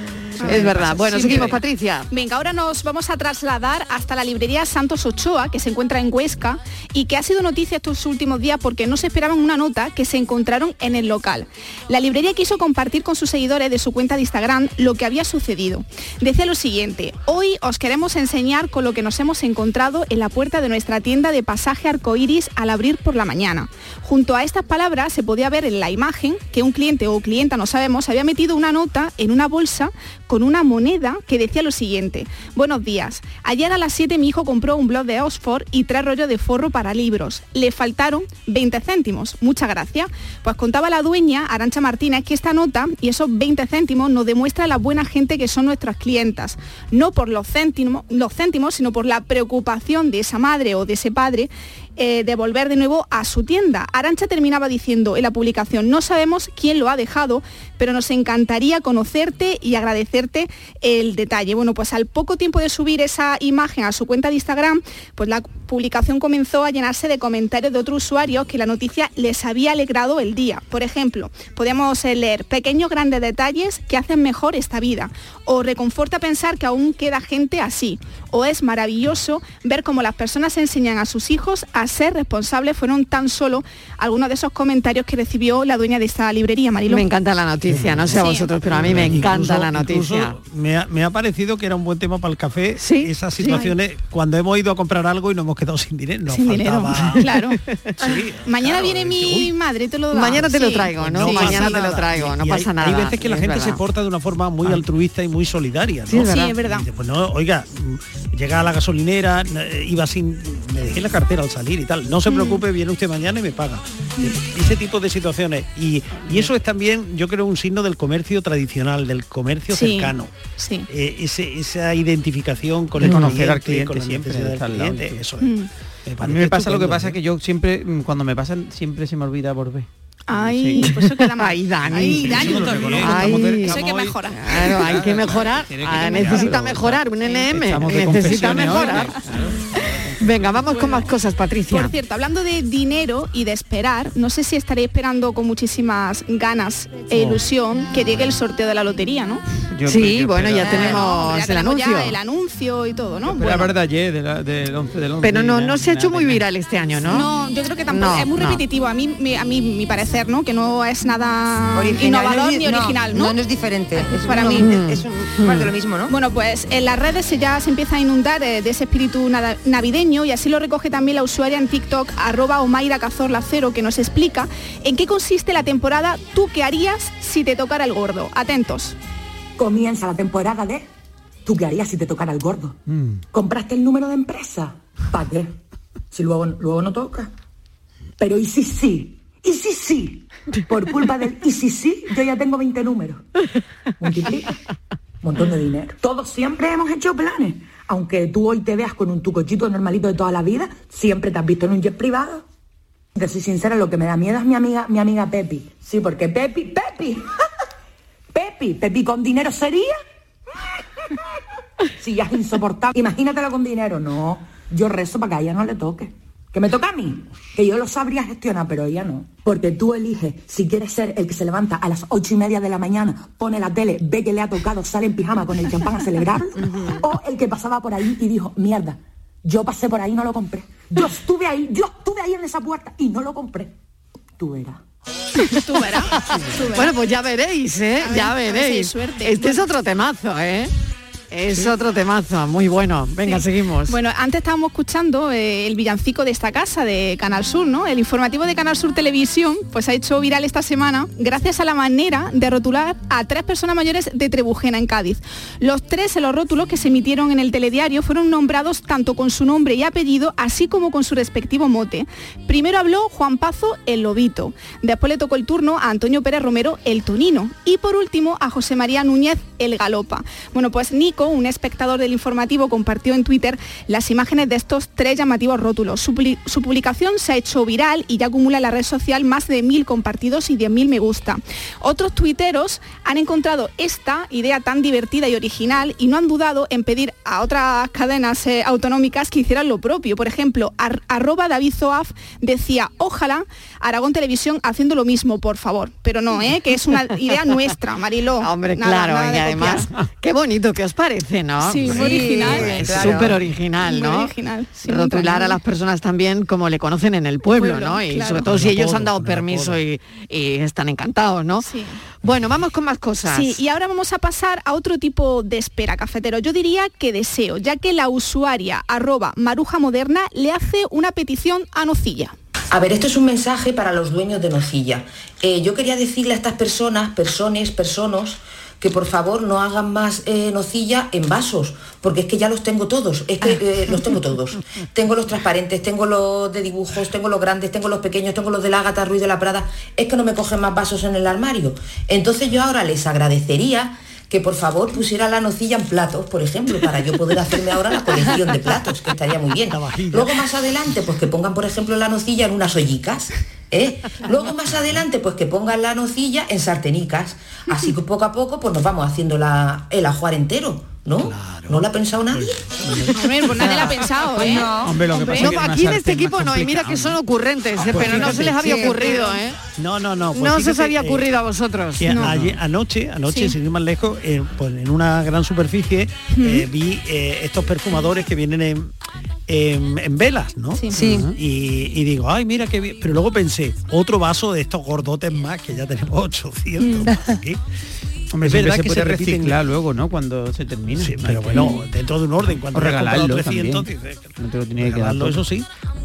Es verdad. Bueno, seguimos, Siempre. Patricia. Venga, ahora nos vamos a trasladar hasta la librería Santos Ochoa, que se encuentra en Huesca y que ha sido noticia estos últimos días porque no se esperaban una nota que se encontraron en el local. La librería quiso compartir con sus seguidores de su cuenta de Instagram lo que había sucedido. Decía lo siguiente, hoy os queremos enseñar con lo que nos hemos encontrado en la puerta de nuestra tienda de pasaje arcoiris al abrir por la mañana. Junto a estas palabras se podía ver en la imagen que un cliente o clienta, no sabemos, había metido una nota en una bolsa con una moneda que decía lo siguiente. Buenos días. Ayer a las 7 mi hijo compró un blog de Oxford y tres rollos de forro para libros. Le faltaron 20 céntimos. Muchas gracias. Pues contaba la dueña, Arancha Martínez, que esta nota y esos 20 céntimos nos demuestra la buena gente que son nuestras clientas. No por los céntimos, los céntimos sino por la preocupación de esa madre o de ese padre eh, de volver de nuevo a su tienda. Arancha terminaba diciendo en la publicación, no sabemos quién lo ha dejado, pero nos encantaría conocerte y agradecerte el detalle. Bueno, pues al poco tiempo de subir esa imagen a su cuenta de Instagram, pues la publicación comenzó a llenarse de comentarios de otros usuarios que la noticia les había alegrado el día. Por ejemplo, podemos eh, leer pequeños grandes detalles que hacen mejor esta vida, o reconforta pensar que aún queda gente así, o es maravilloso ver cómo las personas enseñan a sus hijos a ser responsables. Fueron tan solo algunos de esos comentarios que recibió la dueña de esta librería, Mariló. Me encanta la noticia, no sé a Sí. vosotros, pero a mí me Incluso- encanta la incluso noticia. Me ha, me ha parecido que era un buen tema para el café. Esas situaciones, cuando hemos ido a comprar algo y nos hemos quedado sin dinero. nos Sin dinero, faltaba- claro. Mañana viene mi madre, te lo da. Mañana te lo traigo, ¿no? Sí. Mañana pasa te lo nada. traigo, no Y hay- pasa nada. Hay veces que la Es gente se verdad. Ah. porta de una forma muy altruista y muy solidaria. ¿no? Sí, es Sí, verdad. es verdad. Y dice, pues no, oiga, mm, llega a la gasolinera, n- eh, iba sin, me dejé la cartera al salir y tal. No Mm. se preocupe, viene usted mañana y me paga. Y Ese tipo de situaciones. Y, y eso es también, yo creo, un signo del comercio tradicional, del comercio Sí, cercano. Sí. Eh, ese- esa identificación con De el conocer al cliente, con cliente siempre, la necesidad de del estar al lado y cliente, todo. eso es. Mm. A mí me pasa lo que pasa es que yo siempre, mm, cuando me pasan, siempre se me olvida volver. Ay, Sí. pues eso queda mal. Ay, Dani. Ay, Dani. Eso no lo reconozco. Ay, Eso hay que mejorar. Claro, hay que mejorar. Tiene que Ah, cambiarlo, necesita claro. mejorar un NM. Estamos de Necesita confesiones hoy, mejorar. Venga, vamos con más cosas, Patricia. Por cierto, hablando de dinero y de esperar, no sé si estaré esperando con muchísimas ganas e Oh. ilusión que llegue el sorteo de la lotería, ¿no? Yo- Sí, yo bueno, ya espero- tenemos ya el tenemos ya anuncio. el anuncio y todo, ¿no? Pero la Bueno. verdad, ayer, de la- del 11 del 11. Pero no, na- no se ha hecho muy viral este año, ¿no? No, yo creo que tampoco. No, es muy no. repetitivo, a mí, me- a mí mi parecer, ¿no? Que no es nada Original, no innovador es- ni no, original, ¿no? no, no es diferente. Es Para uno- mí es Mm. un- más de lo mismo, ¿no? Bueno, pues en las redes se ya se empieza a inundar eh, de ese espíritu nada- navideño y así lo recoge también la usuaria en TikTok arroba Omaira Cazorla Cero que nos explica en qué consiste la temporada tú qué harías si te tocara el gordo. Atentos. Comienza la temporada de ¿Tú qué harías si te tocara el gordo? ¿Compraste el número de empresa? ¿Para qué? Si luego, luego no toca. Pero y si sí, y si sí, por culpa del y si sí, yo ya tengo 20 números. Multiplica. Montón de dinero. Todos siempre hemos hecho planes. Aunque tú hoy te veas con un tu cochito normalito de toda la vida, siempre te has visto en un jet privado. Te soy sincera, lo que me da miedo es mi amiga, mi amiga Pepi. Sí, porque Pepi, Pepi, Pepi, Pepi con dinero sería. Si ya es insoportable, imagínatelo con dinero. No, yo rezo para que a ella no le toque. Que me toca a mí, que yo lo sabría gestionar, pero ella no. Porque tú eliges si quieres ser el que se levanta a las ocho y media de la mañana, pone la tele, ve que le ha tocado, sale en pijama con el champán a celebrar, o el que pasaba por ahí y dijo, mierda, yo pasé por ahí y no lo compré. Yo estuve ahí, yo estuve ahí en esa puerta y no lo compré. Tú verás. Tú verás. Bueno, pues ya veréis, ¿eh? ver, ya a ver si hay veréis. suerte. Este es otro temazo, ¿eh? Es otro temazo, muy bueno. Venga, Sí. seguimos. Bueno, antes estábamos escuchando eh, el villancico de esta casa de Canal Sur, ¿no? El informativo de Canal Sur Televisión, pues ha hecho viral esta semana gracias a la manera de rotular a tres personas mayores de Trebujena en Cádiz. Los tres en los rótulos que se emitieron en el telediario fueron nombrados tanto con su nombre y apellido, así como con su respectivo mote. Primero habló Juan Pazo el Lobito, después le tocó el turno a Antonio Pérez Romero el Tonino y por último a José María Núñez el Galopa. Bueno, pues Nico, un espectador del informativo, compartió en Twitter las imágenes de estos tres llamativos rótulos. Su, pli- su publicación se ha hecho viral y ya acumula en la red social más de mil compartidos y 10.000 me gusta. Otros tuiteros han encontrado esta idea tan divertida y original y no han dudado en pedir a otras cadenas eh, autonómicas que hicieran lo propio. Por ejemplo, ar- arroba David Zoaf decía, ojalá Aragón Televisión haciendo lo mismo, por favor. Pero no, ¿eh? que es una idea nuestra, Mariló. Ah, Hombre, Nada, claro, nada y de además, qué bonito que os parece, ¿no? Sí, muy original. Es Claro. súper original, Muy Ah, ¿no? original, sí, Rotular a también. las personas también como le conocen en el pueblo, pueblo, ¿no? Y claro. sobre todo si Con ellos apodo, han dado permiso y, y están encantados, ¿no? Bueno, vamos con más cosas. Sí, y ahora vamos a pasar a otro tipo de espera, cafetero. Yo diría que deseo, ya que la usuaria arroba maruja moderna le hace una petición a Nocilla. A ver, esto es un mensaje para los dueños de Nocilla. Eh, yo quería decirle a estas personas, personas, personas, que por favor no hagan más eh, nocilla en vasos, porque es que ya los tengo todos, es que eh, los tengo todos. Tengo los transparentes, tengo los de dibujos, tengo los grandes, tengo los pequeños, tengo los de la Ágata Ruiz de la Prada, es que no me cogen más vasos en el armario. Entonces yo ahora les agradecería que por favor pusiera la nocilla en platos, por ejemplo, para yo poder hacerme ahora la colección de platos, que estaría muy bien. Luego más adelante, pues que pongan, por ejemplo, la nocilla en unas ollicas. ¿eh? Luego más adelante, pues que pongan la nocilla en sartenicas. Así que poco a poco, pues nos vamos haciendo la, el ajuar entero, ¿no? ¿No lo ha pensado nadie? Hombre, pues nadie la ha pensado, ¿eh? No. Hombre, lo que pasa es No, que aquí una en este sartén más equipo no, y complicada. mira Ah, pues que son ocurrentes, eh, pero no se les había ocurrido, ¿eh? No, no, no. No se os fíjate, había eh, ocurrido a vosotros. que No. ayer- anoche, anoche, Sí. sin ir más lejos, eh, pues en una gran superficie eh, vi eh, estos perfumadores que vienen en, en- en velas, ¿no? Sí. Sí. Y, y digo, ay, mira qué bien. Pero luego pensé, otro vaso de estos gordotes más, que ya tenemos 800. Mm. aquí. Hombre, Es siempre verdad se que puede se repiten- reciclar luego, ¿no? Cuando se termine. Sí, pero bueno, dentro de un orden, cuando o hayas comprado regalarlo 300, también. dices, No te lo tenía que dar. regalarlo, eso sí.